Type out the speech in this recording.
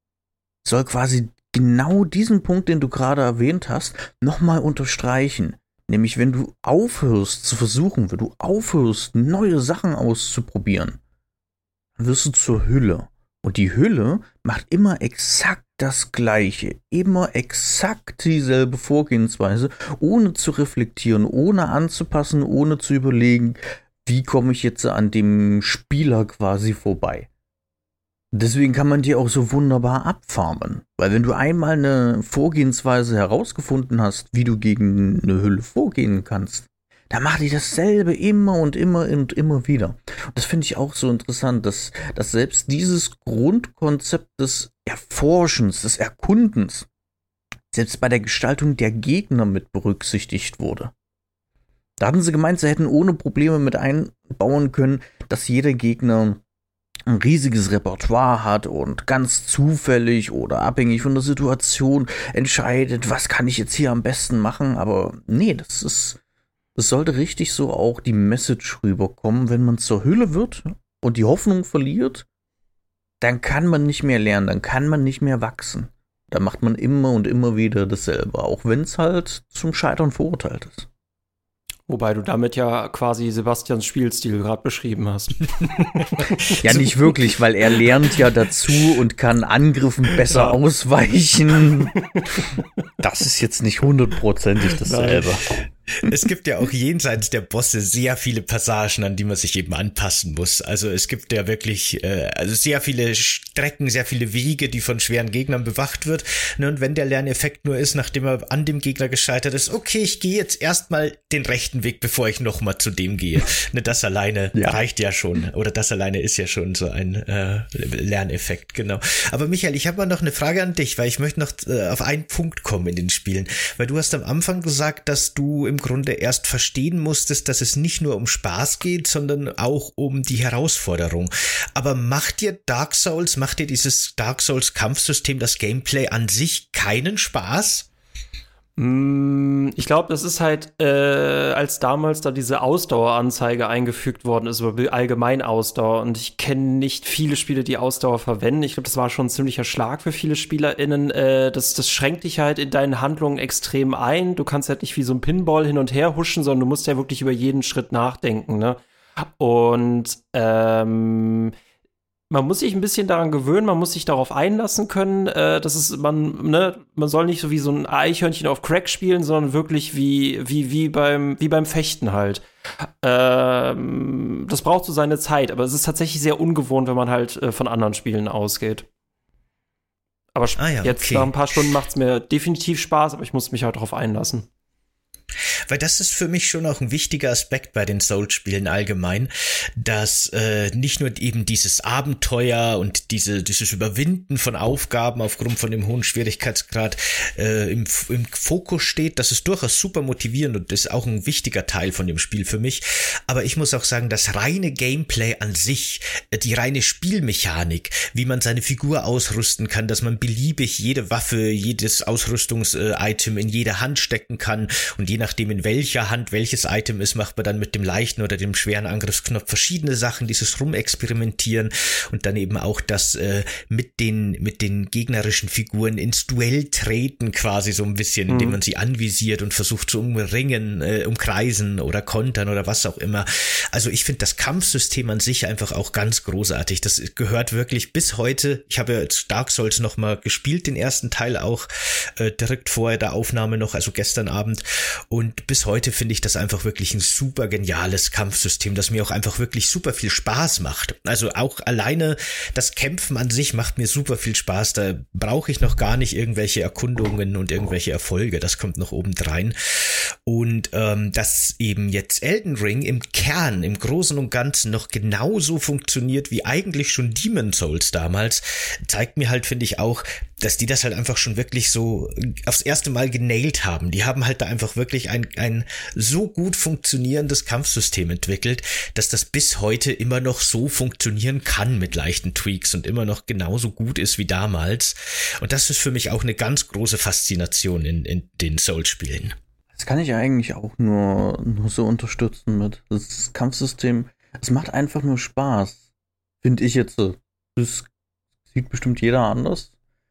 Soll quasi genau diesen Punkt, den du gerade erwähnt hast, nochmal unterstreichen. Nämlich, wenn du aufhörst zu versuchen, wenn du aufhörst, neue Sachen auszuprobieren, wirst du zur Hülle. Und die Hülle macht immer exakt das Gleiche, immer exakt dieselbe Vorgehensweise, ohne zu reflektieren, ohne anzupassen, ohne zu überlegen, wie komme ich jetzt an dem Spieler quasi vorbei. Deswegen kann man die auch so wunderbar abfarmen. Weil wenn du einmal eine Vorgehensweise herausgefunden hast, wie du gegen eine Hülle vorgehen kannst, dann macht die dasselbe immer und immer und immer wieder. Und das finde ich auch so interessant, dass, dass selbst dieses Grundkonzept des Erforschens, des Erkundens, selbst bei der Gestaltung der Gegner mit berücksichtigt wurde. Da hatten sie gemeint, sie hätten ohne Probleme mit einbauen können, dass jeder Gegner ein riesiges Repertoire hat und ganz zufällig oder abhängig von der Situation entscheidet, was kann ich jetzt hier am besten machen. Aber nee, das ist, es sollte richtig so auch die Message rüberkommen, wenn man zur Hülle wird und die Hoffnung verliert, dann kann man nicht mehr lernen, dann kann man nicht mehr wachsen. Da macht man immer und immer wieder dasselbe, auch wenn es halt zum Scheitern verurteilt ist. Wobei du damit ja quasi Sebastians Spielstil gerade beschrieben hast. ja, nicht wirklich, weil er lernt ja dazu und kann Angriffen besser ja. ausweichen. Das ist jetzt nicht hundertprozentig dasselbe. Nein. Es gibt ja auch jenseits der Bosse sehr viele Passagen, an die man sich eben anpassen muss. Also es gibt ja wirklich äh, also sehr viele Strecken, sehr viele Wege, die von schweren Gegnern bewacht wird. Ne, und wenn der Lerneffekt nur ist, nachdem er an dem Gegner gescheitert ist, okay, ich gehe jetzt erstmal den rechten Weg, bevor ich nochmal zu dem gehe. Ne, das alleine ja. reicht ja schon. Oder das alleine ist ja schon so ein äh, Lerneffekt, genau. Aber Michael, ich habe mal noch eine Frage an dich, weil ich möchte noch äh, auf einen Punkt kommen in den Spielen. Weil du hast am Anfang gesagt, dass du im im Grunde erst verstehen musstest, dass es nicht nur um Spaß geht, sondern auch um die Herausforderung. Aber macht dir Dark Souls, macht dir dieses Dark Souls Kampfsystem, das Gameplay an sich keinen Spaß? Mm, ich glaube, das ist halt, äh, als damals da diese Ausdaueranzeige eingefügt worden ist, allgemein Ausdauer. Und ich kenne nicht viele Spiele, die Ausdauer verwenden. Ich glaube, das war schon ein ziemlicher Schlag für viele SpielerInnen. Äh, das, das schränkt dich halt in deinen Handlungen extrem ein. Du kannst halt nicht wie so ein Pinball hin und her huschen, sondern du musst ja wirklich über jeden Schritt nachdenken, ne? Und ähm, man muss sich ein bisschen daran gewöhnen, man muss sich darauf einlassen können, äh, dass es man ne, man soll nicht so wie so ein Eichhörnchen auf Crack spielen, sondern wirklich wie wie wie beim wie beim Fechten halt. Ähm, das braucht so seine Zeit, aber es ist tatsächlich sehr ungewohnt, wenn man halt äh, von anderen Spielen ausgeht. Aber ah ja, jetzt okay. nach ein paar Stunden macht es mir definitiv Spaß, aber ich muss mich halt darauf einlassen. Weil das ist für mich schon auch ein wichtiger Aspekt bei den Souls-Spielen allgemein, dass äh, nicht nur eben dieses Abenteuer und diese, dieses Überwinden von Aufgaben aufgrund von dem hohen Schwierigkeitsgrad äh, im, im Fokus steht, das ist durchaus super motivierend und ist auch ein wichtiger Teil von dem Spiel für mich. Aber ich muss auch sagen, das reine Gameplay an sich, äh, die reine Spielmechanik, wie man seine Figur ausrüsten kann, dass man beliebig jede Waffe, jedes Ausrüstungs-Item in jede Hand stecken kann und je nachdem in welcher Hand welches Item ist, macht man dann mit dem leichten oder dem schweren Angriffsknopf verschiedene Sachen, dieses Rumexperimentieren und dann eben auch das äh, mit den mit den gegnerischen Figuren ins Duell treten quasi so ein bisschen, mhm. indem man sie anvisiert und versucht zu umringen, äh, umkreisen oder kontern oder was auch immer. Also ich finde das Kampfsystem an sich einfach auch ganz großartig. Das gehört wirklich bis heute. Ich habe ja jetzt Dark Souls noch mal gespielt, den ersten Teil auch äh, direkt vorher der Aufnahme noch, also gestern Abend. Und bis heute finde ich das einfach wirklich ein super geniales Kampfsystem, das mir auch einfach wirklich super viel Spaß macht. Also auch alleine das Kämpfen an sich macht mir super viel Spaß. Da brauche ich noch gar nicht irgendwelche Erkundungen und irgendwelche Erfolge. Das kommt noch obendrein. Und ähm, dass eben jetzt Elden Ring im Kern, im Großen und Ganzen noch genauso funktioniert wie eigentlich schon Demon Souls damals, zeigt mir halt, finde ich, auch, dass die das halt einfach schon wirklich so aufs erste Mal genailt haben. Die haben halt da einfach wirklich ein, ein so gut funktionierendes Kampfsystem entwickelt, dass das bis heute immer noch so funktionieren kann mit leichten Tweaks und immer noch genauso gut ist wie damals. Und das ist für mich auch eine ganz große Faszination in, in den Souls-Spielen. Das kann ich eigentlich auch nur, nur so unterstützen mit. Das Kampfsystem, es macht einfach nur Spaß. Finde ich jetzt. Das sieht bestimmt jeder anders.